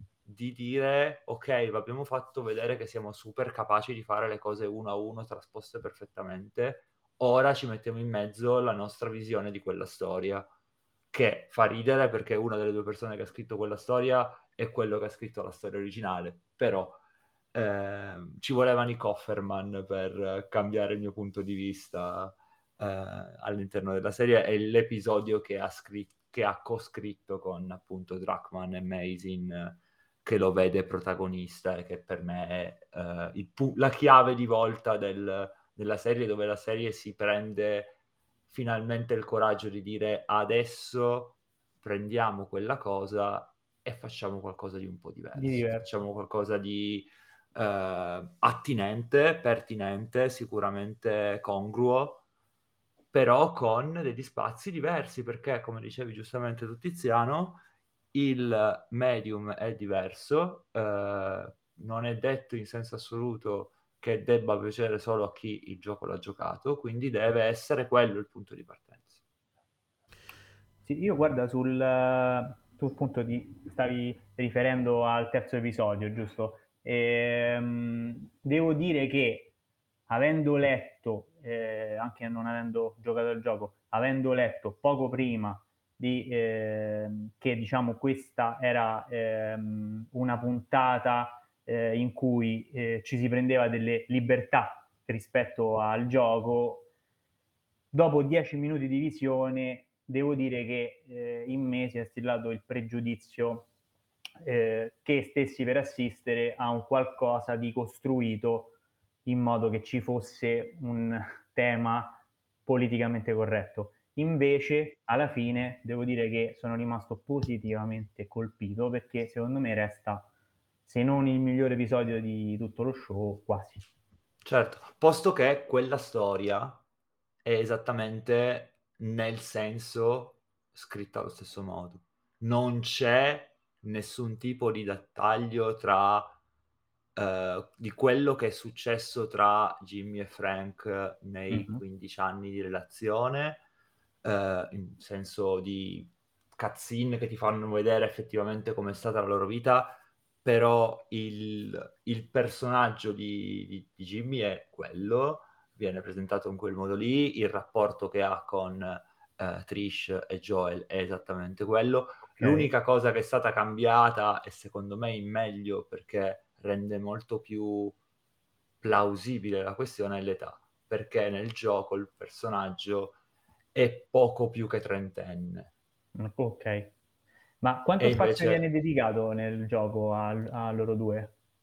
di dire ok, vi abbiamo fatto vedere che siamo super capaci di fare le cose uno a uno trasposte perfettamente, ora ci mettiamo in mezzo la nostra visione di quella storia, che fa ridere perché una delle due persone che ha scritto quella storia è quello che ha scritto la storia originale, però ehm, ci voleva Nick Offerman per eh, cambiare il mio punto di vista eh, all'interno della serie è l'episodio che ha, scritto, che ha coscritto con appunto Druckmann e Mazin eh, che lo vede protagonista e che per me è eh, pu- la chiave di volta del- della serie dove la serie si prende finalmente il coraggio di dire adesso prendiamo quella cosa e facciamo qualcosa di un po' diverso, Di diverso. facciamo qualcosa di eh, attinente, pertinente, sicuramente congruo, però con degli spazi diversi, perché come dicevi giustamente tu Tiziano, il medium è diverso, eh, non è detto in senso assoluto che debba piacere solo a chi il gioco l'ha giocato, quindi deve essere quello il punto di partenza. Sì, io guarda sul, sul punto di stavi riferendo al terzo episodio, giusto? Ehm, devo dire che avendo letto, eh, anche non avendo giocato al gioco, avendo letto poco prima di, ehm, che diciamo questa era ehm, una puntata eh, in cui eh, ci si prendeva delle libertà rispetto al gioco, dopo dieci minuti di visione devo dire che eh, in me si è stillato il pregiudizio eh, che stessi per assistere a un qualcosa di costruito in modo che ci fosse un tema politicamente corretto. Invece, alla fine, devo dire che sono rimasto positivamente colpito perché secondo me resta, se non il migliore episodio di tutto lo show, quasi. Certo, posto che quella storia è esattamente nel senso scritta allo stesso modo. Non c'è nessun tipo di dettaglio tra eh, di quello che è successo tra Jimmy e Frank nei Mhm. 15 anni di relazione, eh, in senso di cutscene che ti fanno vedere effettivamente com'è stata la loro vita, però il, il personaggio di, di- di Jimmy è quello, viene presentato in quel modo lì, il rapporto che ha con eh, Trish e Joel è esattamente quello. L'unica cosa che è stata cambiata, e secondo me in meglio perché rende molto più plausibile la questione, è l'età. perché nel gioco il personaggio è poco più che trentenne. Ok. Ma quanto E spazio invece- viene dedicato nel gioco a, a loro due?